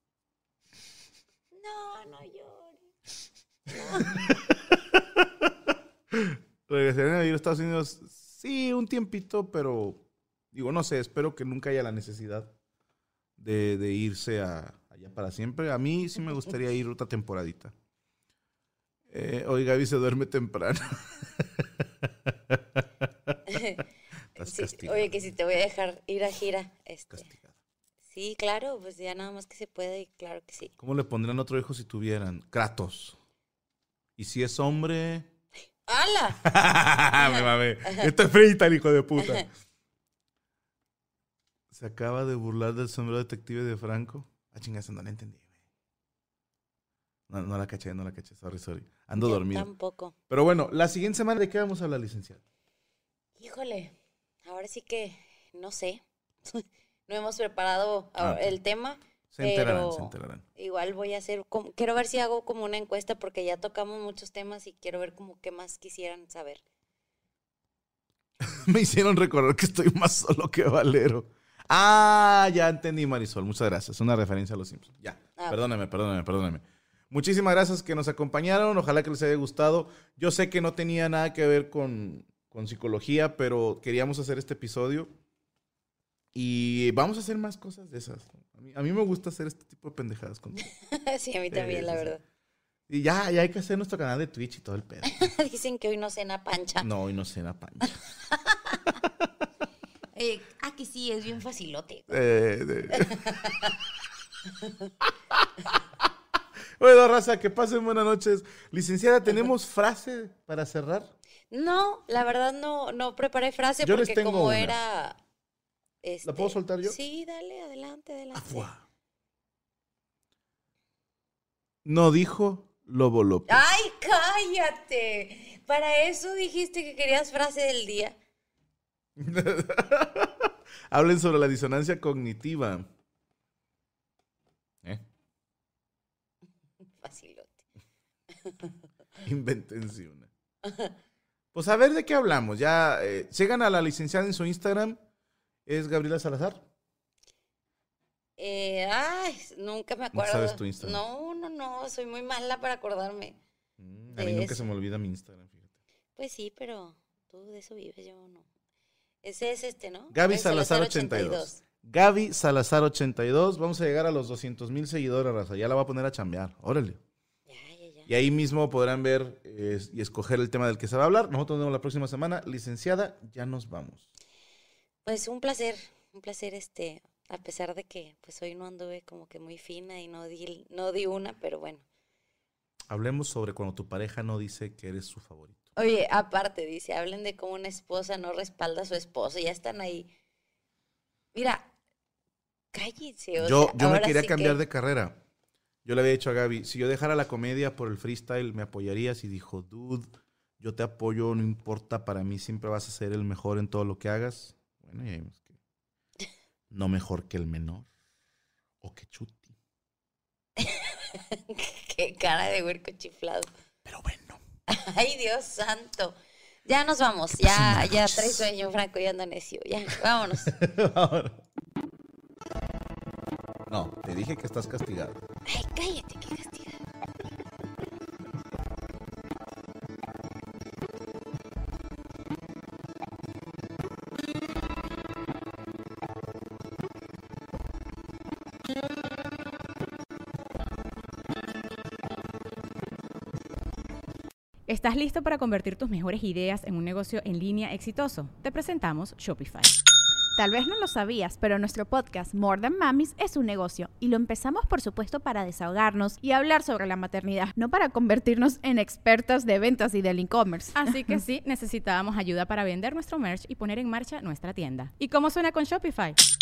No, no llores. ¿Regresarían a vivir a Estados Unidos? Sí, un tiempito, pero digo, no sé, espero que nunca haya la necesidad de, de irse a- allá para siempre. A mí sí me gustaría ir otra temporadita. Eh, hoy Gaby se duerme temprano. Estás Sí, castigada, oye, que si te voy a dejar ir a gira. Este. castigada. Sí, claro, pues ya nada más que se puede, y claro que sí. ¿Cómo le pondrían otro hijo si tuvieran? Kratos. Y si es hombre, ¡Hala! me mamé. Esto es freestyle, hijo de puta. Se acaba de burlar del sombrero detective de Franco. Ah, chingas, no la entendí, güey. No, no la caché, no la caché. Sorry, sorry. Ando Yo dormido. Tampoco. Pero bueno, la siguiente semana, ¿de qué vamos a hablar, licenciado? Híjole, ahora sí que no sé. no hemos preparado ahora Ah, ok. el tema. Se enterarán, Pero- se enterarán. Igual voy a hacer, como- quiero ver si hago como una encuesta porque ya tocamos muchos temas y quiero ver como qué más quisieran saber. Me hicieron recordar que estoy más solo que Valero. Ah, ya entendí, Marisol. Muchas gracias. Una referencia a los Simpsons. Ya. Ah, ok. Perdóname, perdóname, perdóname. Muchísimas gracias que nos acompañaron. Ojalá que les haya gustado. Yo sé que no tenía nada que ver con, con psicología, pero queríamos hacer este episodio. Y vamos a hacer más cosas de esas. A mí, a mí me gusta hacer este tipo de pendejadas contigo. sí, a mí también, la sí, sí. verdad. Y ya, ya hay que hacer nuestro canal de Twitch y todo el pedo. Dicen que hoy no cena pancha. No, hoy no sé la pancha. Eh, ah, que sí, es bien facilote. Eh, de- bueno, raza, que pasen buenas noches. Licenciada, ¿tenemos frase para cerrar? No, la verdad no, no preparé frase Yo les porque tengo como una. era... este, puedo soltar yo? Sí, dale, adelante, adelante. Afua. No dijo Lobo López. ¡Ay, cállate! Para eso dijiste que querías frase del día. Hablen sobre la disonancia cognitiva. ¿Eh? Facilote. Inventense una. Pues a ver de qué hablamos. Ya eh, sigan a la licenciada en su Instagram. Es Gabriela Salazar. Eh, ay, nunca me acuerdo. sabes tu Instagram. No, no, no, soy muy mala para acordarme. Mm, A De mí nunca eso. se me olvida mi Instagram, fíjate. Pues sí, pero tú de eso vives, yo no. Ese es este, ¿no? Gaby El Salazar 82. Gaby Salazar 82. Vamos a llegar a los 200 mil seguidores, raza. Ya la va a poner a chambear. Órale. Ya, ya, Y ya. ahí mismo podrán ver eh, y escoger el tema del que se va a hablar. Nosotros nos vemos la próxima semana. Licenciada, ya nos vamos. Pues un placer, un placer este, a pesar de que pues hoy no anduve como que muy fina y no di, no di una, pero bueno. Hablemos sobre cuando tu pareja no dice que eres su favorito. Oye, aparte, dice, hablen de cómo una esposa no respalda a su esposo, ya están ahí. Mira, cállense, o yo sea, yo me ahora quería sí que- cambiar de carrera. Yo le había dicho a Gaby, si yo dejara la comedia por el freestyle, me apoyarías. Y dijo, dude, yo te apoyo, no importa, para mí siempre vas a ser el mejor en todo lo que hagas. Bueno, ya vimos que no mejor que el menor o que Chuti. Qué cara de huerco chiflado. Pero bueno, Ay, Dios santo. Ya nos vamos. Ya, ya trae sueño, Franco, ya anda necio. Ya, vámonos. ahora. No, te dije que estás castigado. Ay, cállate, qué castigado. ¿Estás listo para convertir tus mejores ideas en un negocio en línea exitoso? Te presentamos Shopify. Tal vez no lo sabías, pero nuestro podcast More Than Mamis es un negocio y lo empezamos por supuesto para desahogarnos y hablar sobre la maternidad, no para convertirnos en expertas de ventas y del e-commerce. Así que sí, necesitábamos ayuda para vender nuestro merch y poner en marcha nuestra tienda. ¿Y cómo suena con Shopify?